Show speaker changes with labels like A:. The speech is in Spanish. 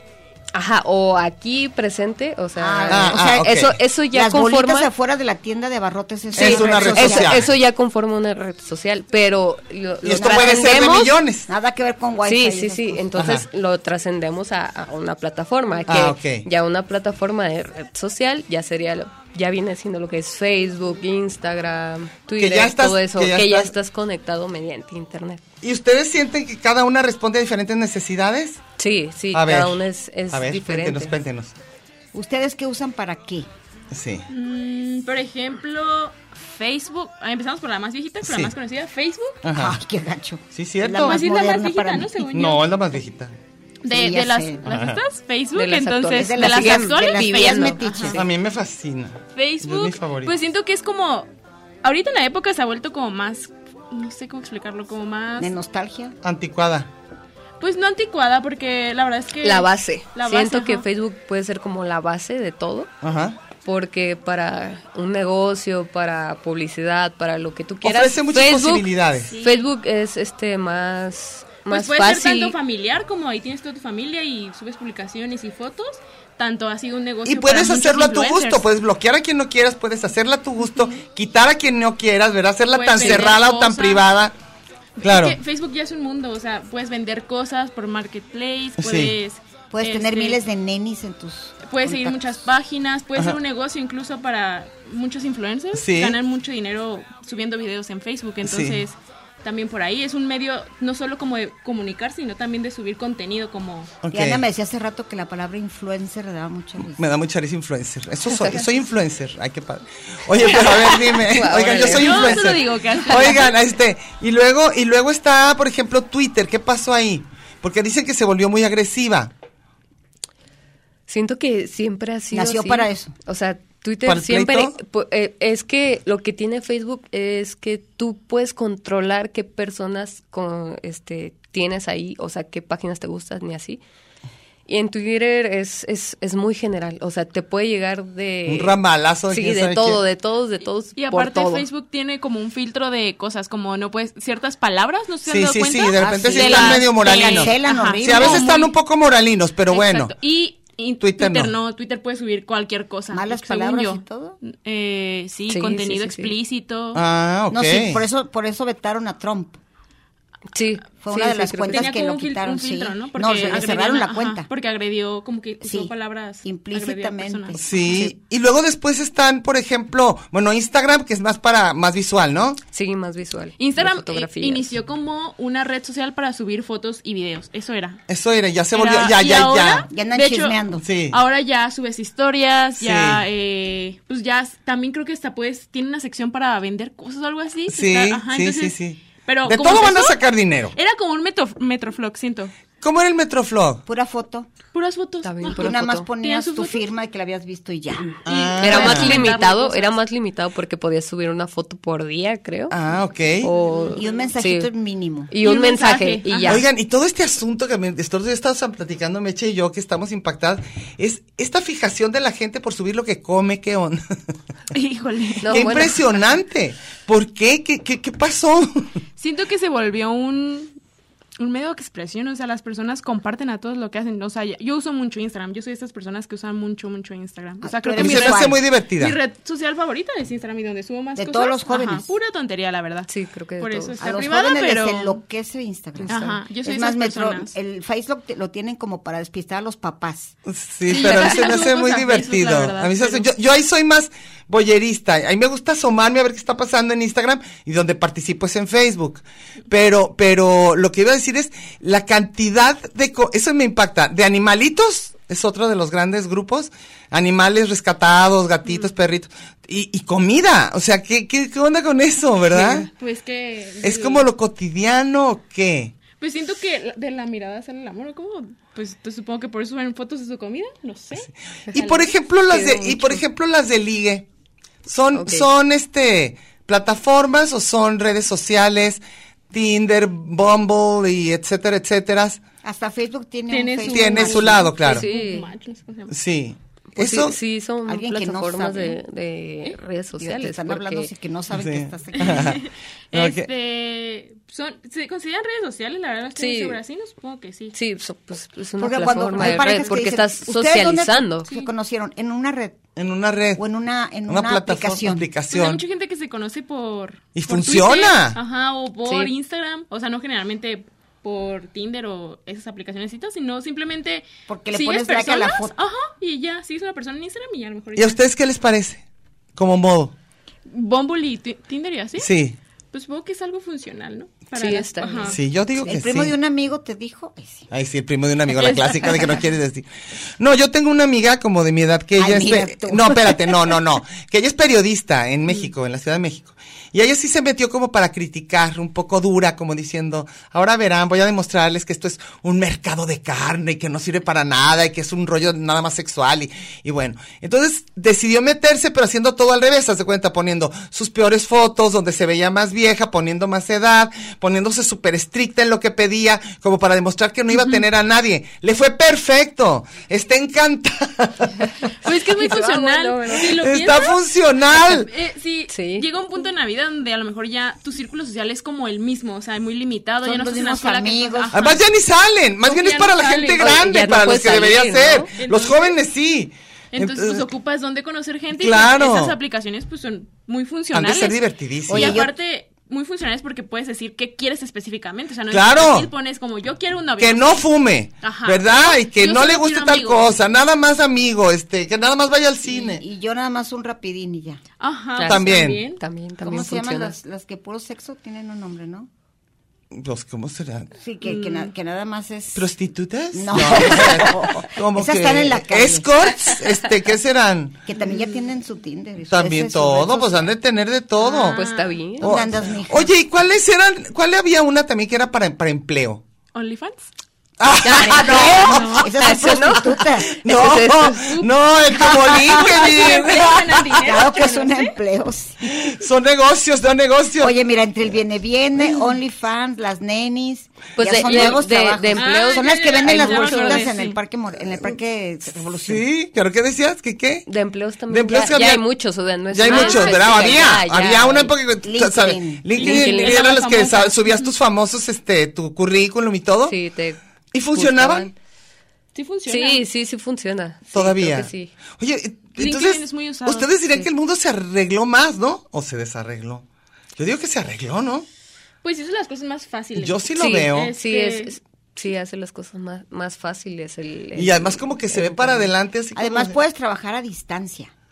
A: Ajá, o aquí presente, o sea,
B: Ah,
A: o sea,
B: ah, ok.
A: eso, eso ya
C: Las
A: conforma...
C: bolitas afuera de la tienda de abarrotes es,
B: Es una red
A: Eso-
B: social.
A: Eso, ya conforma una red social, pero lo,
B: Y
A: lo
B: esto puede ser de
A: trascendemos-
B: millones.
C: Nada que ver con wifi. y
A: Sí, sí,
C: esas
A: sí.
C: cosas.
A: Entonces
B: Ajá.
A: lo trascendemos a, a una plataforma. Que
B: Ah, ok.
A: Ya una plataforma de red social ya sería, lo- ya viene siendo lo que es Facebook, Instagram, Twitter,
B: ya estás-
A: todo eso.
B: que
A: Que
B: ya
A: ya,
B: estás-
A: estás, conectado mediante Internet.
B: ¿Y ustedes sienten que cada una responde a diferentes necesidades?
A: Sí, sí,
B: a ver,
A: cada uno es, es
B: a ver,
A: diferente.
B: Cuéntenos, cuéntenos.
C: ¿Ustedes qué usan para qué?
B: Sí.
D: Mm, por ejemplo, Facebook. Ah, Empezamos por la más viejita, por
B: Sí.
D: la más conocida. Facebook.
B: Ajá.
C: Ay, qué gacho.
B: Sí, cierto.
C: La más
D: Pues es la
C: moderna
D: más
C: para
D: viejita,
C: mí.
D: ¿no? Según yo.
B: No, es la más viejita.
D: De,
C: Sí, ya
D: de las,
C: sé.
D: las estas, Facebook,
A: De las
D: entonces,
A: actuales.
D: de las
A: Siguen
D: actuales,
A: viviendo.
D: Facebook.
C: metiches.
B: A mí me fascina. Es mi
D: Facebook,
B: favorito.
D: pues siento que es como, ahorita en la época se ha vuelto como más, no sé cómo explicarlo, como más,
C: De nostalgia.
B: Anticuada.
D: pues no anticuada, porque la verdad es que...
A: La base.
D: La base,
A: Siento que
D: ajá.
A: Facebook puede ser como la base de todo.
B: Ajá.
A: Porque para un negocio, para publicidad, para lo que tú quieras.
B: Ofrece muchas
A: Facebook-
B: posibilidades.
A: Facebook es este más,
D: Pues
A: más
D: puede
A: fácil.
D: ser tanto familiar como ahí tienes toda tu familia y subes publicaciones y fotos, tanto ha sido un negocio.
B: Y puedes
D: Pues para muchos
B: hacerlo a tu gusto,
D: influencers.
B: puedes bloquear a quien no quieras, puedes hacerla a tu gusto, quitar a quien no quieras, ¿verdad? Hacerla
D: Puedes
B: tan
D: vender
B: cerrada o tan
D: cosas.
B: privada. Claro.
D: Pues Es que Facebook ya es un mundo, o sea, puedes vender cosas por marketplace,
B: Sí.
D: puedes...
C: Puedes tener
D: este,
C: miles de nenis en tus.
D: Puedes seguir muchas
C: contactos.
D: páginas, puede
B: Ajá.
D: ser un negocio incluso para muchos influencers.
B: Sí.
D: Ganan mucho dinero subiendo videos en Facebook, entonces también por ahí es un medio no solo como de comunicar, sino también de subir contenido como...
B: Ok.
C: Y Ana me decía hace rato que la palabra influencer le daba mucha risa.
B: Me da mucha risa influencer. Eso soy, soy influencer. Ay, qué padre. Oye, pero a ver, dime.
A: Guau,
B: Oigan, yo
A: órale.
B: soy
D: Yo solo
B: influencer.
D: digo que-
B: Oigan, este, y luego y luego está, por ejemplo, Twitter, ¿qué pasó ahí? Porque dicen que se volvió muy agresiva.
A: Siento que siempre ha sido
C: Nació
A: así.
C: para eso.
A: O sea, Twitter
B: ¿Para el
A: siempre
B: pleito?
A: po- eh, es que lo que tiene Facebook es que tú puedes controlar qué personas con este tienes ahí, o sea, qué páginas te gustan ni así. Y en Twitter es, es, es muy general, o sea, te puede llegar de
B: Un ramalazo de
A: de Sí,
B: quién sabe
A: de todo,
B: quién.
A: de todos, de todos
D: Y
A: por
D: aparte
A: todo.
D: Facebook tiene como un filtro de cosas, como no puedes... ciertas palabras, ¿no se han
B: Sí,
D: dado
B: sí,
D: cuenta?
B: sí, de repente
C: Ah, sí.
B: sí están
D: las-
B: medio
D: de
B: moralinos.
C: las- Cancelan
D: Ajá.
C: horrible.
B: Sí, a veces
D: Como
B: están
D: muy-
B: un poco moralinos, pero bueno.
D: Exacto. Y, y
B: Twitter
D: Twitter,
B: no.
D: no. Twitter puede subir cualquier cosa.
C: Malas
D: según
C: palabras
D: yo.
C: y todo.
D: Eh, sí,
A: Sí,
D: contenido
A: sí, sí, sí.
D: explícito.
B: Ah, ok.
C: No, sí, por eso, por eso vetaron a Trump.
A: Sí.
C: Fue
A: sí,
C: una de
A: sí,
C: las
A: creo que
C: cuentas
A: sí.
C: que
D: Tenía
C: lo
D: como un fil-
C: quitaron,
D: un filtro,
C: sí.
D: ¿no?
C: No,
D: Porque
C: se-
D: agredió
C: cerraron la
D: una- ajá,
C: cuenta.
D: porque agredió, como que usó
C: Sí,
D: palabras. agredió a
C: implícitamente.
D: personas.
B: Sí. Y luego después están, por ejemplo, bueno, Instagram, que es más para, más visual, ¿no?
A: Sí, más visual.
D: Instagram
A: de fotografías.
D: eh, inició como una red social para subir fotos y videos. Eso era.
B: Eso era, ya se
D: Era-
B: volvió, ya,
D: y
B: ya,
D: ahora,
B: ya.
C: Ya andan
D: de hecho,
C: chismeando.
B: Sí.
D: Ahora ya subes historias, ya,
B: Sí.
D: eh, pues ya s- también creo que hasta pues tiene una sección para vender cosas o algo así.
B: Sí,
D: Está- ajá,
B: sí,
D: entonces,
B: sí, sí.
D: Pero
B: De
D: como
B: todo van a
D: empezó,
B: sacar dinero.
D: Era como un metro, metroflog, siento.
B: ¿Cómo era el Metroflog?
C: Pura foto.
D: Puras fotos.
A: Está bien,
D: Ajá.
C: Tú
A: pura
C: nada más
A: foto.
C: ponías
D: ¿Tenías su
C: tu
D: foto?
C: firma y que la habías visto y ya.
B: Ah,
A: Era
D: Ah.
A: más
D: Inventarle
A: limitado,
D: cosas.
A: era más limitado porque podías subir una foto por día, creo.
B: Ah, ok.
A: O-
C: Y un mensajito
A: sí.
C: mínimo.
A: Y un mensaje, y
D: ajá.
A: ya.
B: Oigan, y todo este asunto que me, estos días estamos platicando Meche y yo, que estamos impactadas, es esta fijación de la gente por subir lo que come, qué onda.
D: Híjole.
A: No,
B: qué
A: bueno.
B: impresionante. ¿Por qué? ¿Qué, qué, qué pasó?
D: Siento que se volvió un, un medio de expresión, o sea, las personas comparten a todos lo que hacen. O sea, ya- yo uso mucho Instagram, yo soy de estas personas que usan mucho, mucho Instagram. O sea,
C: Ah,
D: creo
C: tú
D: que
C: eres
D: mi
B: Se me
D: red,
B: hace muy
D: mi
B: divertida.
D: red social favorita es Instagram y donde subo más
C: De
D: cosas.
C: todos los jóvenes.
D: Ajá, pura tontería, la verdad.
A: Sí, creo que de
D: Por
A: todos.
D: eso está
C: A los
D: privada,
C: jóvenes
D: pero...
C: les enloquece Instagram.
D: Ajá, yo soy
C: es
D: de
C: más,
D: esas
C: metro-
D: personas.
C: el Facebook te- lo tienen como para despistar a los papás.
B: Sí,
D: Sí,
B: pero
D: la
B: a mí se me
D: verdad,
B: hace
D: somos
B: muy
D: a Facebook, la
B: divertido.
D: verdad,
B: a mí se hace-
D: pero-
B: yo, yo ahí soy más boyerista. A mí me gusta asomarme a ver qué está pasando en Instagram y donde participo es en Facebook. Pero, pero lo que iba a decir es la cantidad de, co- eso me impacta, de animalitos, es otro de los grandes grupos, animales rescatados, gatitos,
D: Mm.
B: perritos, y, y comida. O sea, ¿qué, qué, qué onda con eso, verdad?
D: Pues que...
B: ¿Es
D: el-
B: como lo cotidiano o qué?
D: Pues siento que la- de la mirada sale el amor, ¿o ¿cómo? Pues te supongo que por eso ven fotos de su comida, no sé.
B: Y por ejemplo las de, y por ejemplo las de ligue. Son
A: Ok.
B: son este plataformas o son redes sociales, Tinder, Bumble y etcétera, etcétera.
C: Hasta Facebook tiene,
D: Tiene
C: un
D: su-
C: Facebook.
B: Tiene su lado, claro. Sí.
A: Sí.
D: Match, no sé cómo se llama.
A: Pues sí,
B: Eso
A: sí, son
C: alguien que no
A: plataformas de,
C: sabe.
A: de redes
C: Digo,
A: sociales.
C: te están
A: porque-
C: hablando si que no saben
B: Sí.
C: que estás aquí.
B: No, que-
D: Este, son, ¿Se consideran redes sociales? La verdad, estoy
A: Sí.
D: segura. Sí, no supongo que sí.
A: Sí, so- pues es una
C: Porque cuando
A: plataforma
C: hay
A: de
C: parejas
A: red
C: que
A: porque
C: dicen,
A: estás
C: "¿Ustedes dónde
A: socializando.
C: Se conocieron en una red
B: en una red,
C: o en una, en
B: una,
C: una,
B: plataforma
C: aplicación.
D: Pues hay
B: aplicación.
D: mucha gente que se conoce por.
B: Y
D: por
B: funciona.
D: Twitter, ajá, o por
A: Sí.
D: Instagram. O sea, no generalmente por Tinder o esas aplicaciones, sino simplemente.
C: Porque le
D: sigues
C: pones like a la
D: personas,
C: foto.
D: Ajá, y ya, sigues una persona en Instagram y ya a lo mejor.
B: ¿Y a ustedes qué les parece? Como modo.
D: Bumble y Ti- Tinder y así.
B: Sí.
D: Pues supongo que es algo funcional, ¿no?
A: Sí,
D: las-
A: está bien.
D: ajá.
B: Sí, yo digo que
C: El primo
B: sí.
C: de un amigo te dijo, Ay, sí.
B: Ay, sí, el primo de una amiga, la clásica de que no quieres decir. No, yo tengo una amiga como de mi edad que
C: Ay,
B: ella es...
C: mira
B: pe-
C: tú.
B: No, espérate, no, no, no. Que ella es periodista en México, en la Ciudad de México. Y ella sí se metió como para criticar, un poco dura, como diciendo, ahora verán, voy a demostrarles que esto es un mercado de carne y que no sirve para nada y que es un rollo nada más sexual. Y, y bueno, entonces decidió meterse, pero haciendo todo al revés, haz de cuenta, poniendo sus peores fotos, donde se veía más vieja, poniendo más edad, poniéndose súper estricta en lo que pedía, como para demostrar que no iba a tener a nadie. Le fue perfecto, está encantada,
D: Pues es que es muy
A: Ah, bueno,
D: funcional.
A: bueno.
D: Si lo
B: está
D: piensas,
B: funcional.
D: Eh, sí,
A: Sí.
D: llega un punto en la vida donde a lo mejor ya tu círculo social es como el mismo, o sea, muy limitado,
C: Son
D: ya no
C: los
D: estás en la
C: mismos
D: escuela que
C: amigos.
D: estás- ajá.
B: Además ya ni salen, más
D: No,
B: bien
D: ya
B: es para
D: no
B: la
D: salen.
B: gente
D: Oye,
B: grande,
A: ya no
B: para los
A: puedes
B: que debería
A: salir,
B: ser.
A: ¿no?
B: los
D: Entonces-
B: jóvenes sí.
D: Entonces,
B: Entonces,
D: pues ocupas donde conocer gente y
B: Claro.
D: pues, esas aplicaciones pues son muy
B: han de
D: funcionales.
B: ser divertidísimos.
D: Y
C: Oye, yo-
D: aparte muy funcionales porque puedes decir qué quieres específicamente, o sea, no
B: Claro.
D: es difícil, pones como yo quiero un novio.
B: que no fume,
D: Ajá.
B: ¿verdad? Y que
D: Yo
B: no
D: solo
B: le guste
D: quiero
B: tal
D: amigos.
B: cosa, nada más amigo, este, que nada más vaya al cine.
C: Y, y yo nada más un rapidín y ya.
D: Ajá,
A: Claro.
B: También.
A: También, también
C: ¿Cómo se llaman
A: funciona.
C: las, las que puro sexo tienen un nombre, no?
B: Pues, ¿cómo será?
C: Sí, que,
A: Mm.
C: que, na- que nada más es...
B: ¿Prostitutas?
C: No.
B: como
C: Esas
B: que
C: están en la calle.
B: Escorts, este, ¿qué serán?
C: que también ya tienen su Tinder. y su- ese
B: También
C: es su
B: todo,
C: red
B: pues han de tener de todo.
D: Ah,
A: Pues está bien.
B: O-
C: ¿Dónde andas, mija?
B: Oye, ¿y cuáles eran? ¿Cuál había una también que era para, para empleo?
D: OnlyFans.
B: Ah, no,
C: social. Esas son prostitutas.
B: no, no, es como LinkedIn.
D: Ganan dinero,
C: Claro que
D: pero
C: son
D: no sé.
C: empleos.
B: Son negocios, son negocios.
C: Oye, mira, entre el viene viene, OnlyFans, las nenis,
A: Pues
C: ya
A: de-
C: son
A: de-
C: nuevos
A: de-
C: trabajos.
A: de empleos-
C: son las que
D: Ah,
C: venden
D: ya,
C: las
D: ya me
C: bolsitas
D: acordé,
C: en el
D: sí.
C: parque Mor- en el parque Revolución.
B: Sí, claro que decías, que qué.
A: De empleos también.
B: De empleos
A: ya,
B: que
A: ya
B: había-
A: hay muchos, o sea, no es
B: Ya hay
A: una-
B: muchos,
A: Ah,
B: ¿verdad?
A: sí,
B: había,
A: ya, ya
B: había una
A: hay.
B: época que
C: LinkedIn.
B: ¿sabes? LinkedIn,
A: LinkedIn.
B: eran los que
D: Famosas.
B: sa- subías tus famosos, este, tu currículum y todo.
A: Sí, te
B: ¿Y funcionaban?
A: buscaban.
D: Sí funciona.
A: Sí, sí, sí funciona. Sí,
B: Todavía.
A: creo que sí.
B: Oye, eh, entonces,
D: es muy usado,
B: ustedes dirían
A: sí.
B: que el mundo se arregló más, ¿no? ¿O se desarregló? Yo digo que se arregló, ¿no?
D: Pues hizo las cosas más fáciles. Este,
B: Yo sí lo veo.
A: Sí,
C: Este
A: es, es- sí, hace las cosas más, más fáciles. El,
B: Y además como que se ve para adelante así. como-
C: Además puedes trabajar a distancia.